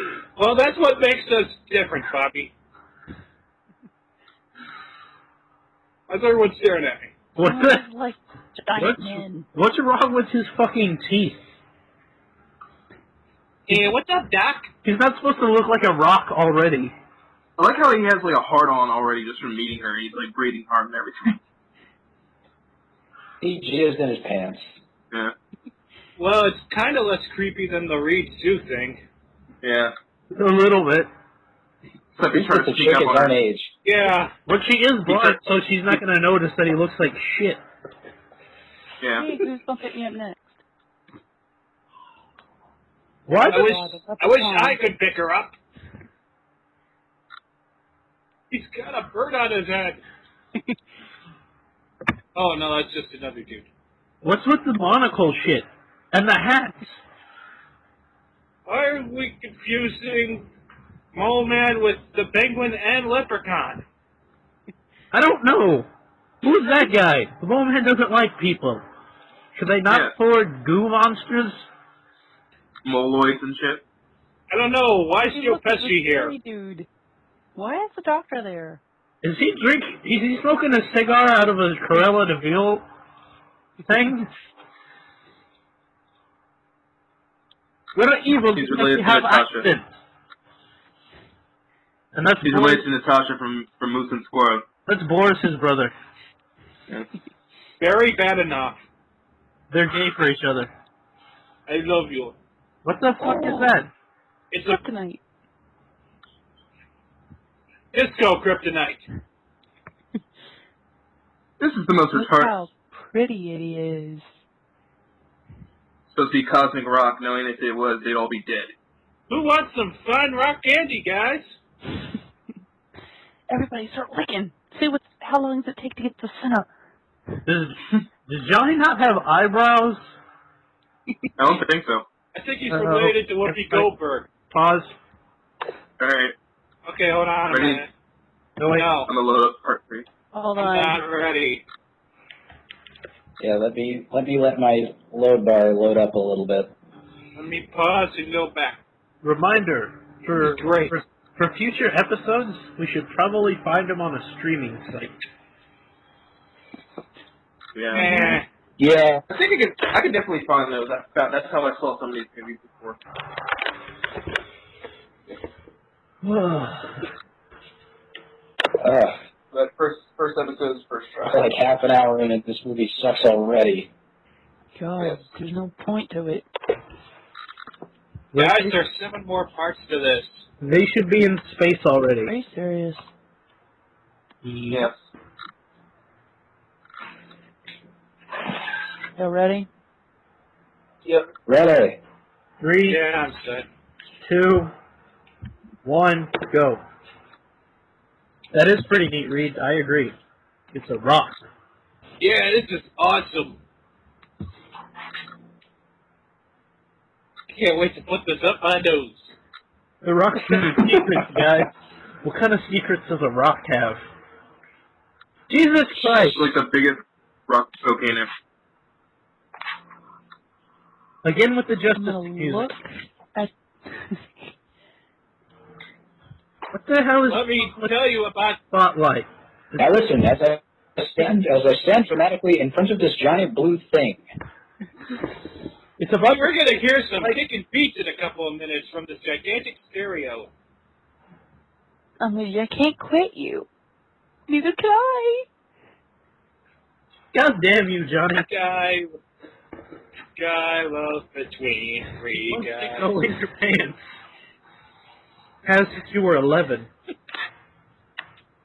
Well, that's what makes us different, Bobby. Why's everyone staring at me? What I the? was like giant What's, men. what's wrong with his fucking teeth? Hey, what's up, Doc? He's not supposed to look like a rock already. I like how he has like a heart on already just from meeting her. He's like breathing hard and everything. He jizzed in his pants. Yeah. Well, it's kind of less creepy than the Reed Sue thing. Yeah. A little bit. Except he's trying It's to a sneak chick up his on own her. age. Yeah. But she is blind, so she's not going to notice that he looks like shit. Yeah. Hey, who's gonna pick me up next? Why I would wish God, that's I wish fine. I could pick her up. He's got a bird on his head. oh no, that's just another dude. What's with the monocle shit? And the hats? Why are we confusing Mole Man with the penguin and leprechaun? I don't know. Who's that guy? The mole man doesn't like people. Should they not Yeah. afford goo monsters? Moloids and shit. I don't know. Why is He Joe looks like a Pesci here? scary Dude. Why is the doctor there? Is he drink? Is he smoking a cigar out of a Corella de Ville thing? What are evil He's because related they to have Natasha. accidents. And that's He's Boris, related to Natasha from, from Moose and Squirrel. that's Boris's brother. Very bad enough. They're gay for each other. I love you. What the fuck is that? It's a Kryptonite. disco kryptonite. This is the most Look retarded. how pretty it is. Supposed to be cosmic rock, knowing if it was, they'd all be dead. Who wants some fun rock candy, guys? Everybody start licking. See what how long does it take to get to the center? Does, does Johnny not have eyebrows? I don't think so. I think he's Uh, related to Whoopi it's like- Goldberg. Pause. Alright, Okay, hold on a Ready? minute. No wait. No, I'm gonna load up part three. Hold I'm on. not ready. Yeah, let me let me let my load bar load up a little bit. Let me pause and go back. Reminder for, Great. for for future episodes, we should probably find him on a streaming site. Yeah. Eh, Yeah. I think I could, I could definitely find those. I found, that's how I saw some of these movies before. Ugh. But first, first episode's first try. It's like half an hour in it. This movie sucks already. God, there's no point to it. guys, there's seven more parts to this. They should be in space already. Very serious. Yes. Y'all ready? Yep. Really? Three, Yeah, I'm set. two, one, go. That is pretty neat, Reed. I agree. It's a rock. Yeah, this is awesome. Can't wait to put this up on those. The rock's got secrets, guys. What kind of secrets does a rock have? Jesus Christ! It's like the biggest rock volcano. Again with the I'm justice gonna music. look at What the hell is Let me tell you about spotlight? Now listen, as I stand as I stand dramatically in front of this giant blue thing. It's about We're gonna hear some kicking beats in a couple of minutes from this gigantic stereo. Amelia, I can't quit you. Neither can I. God damn you, Johnny. Guy, guy love between three Once you guys. go in your pants. As since you were 11. You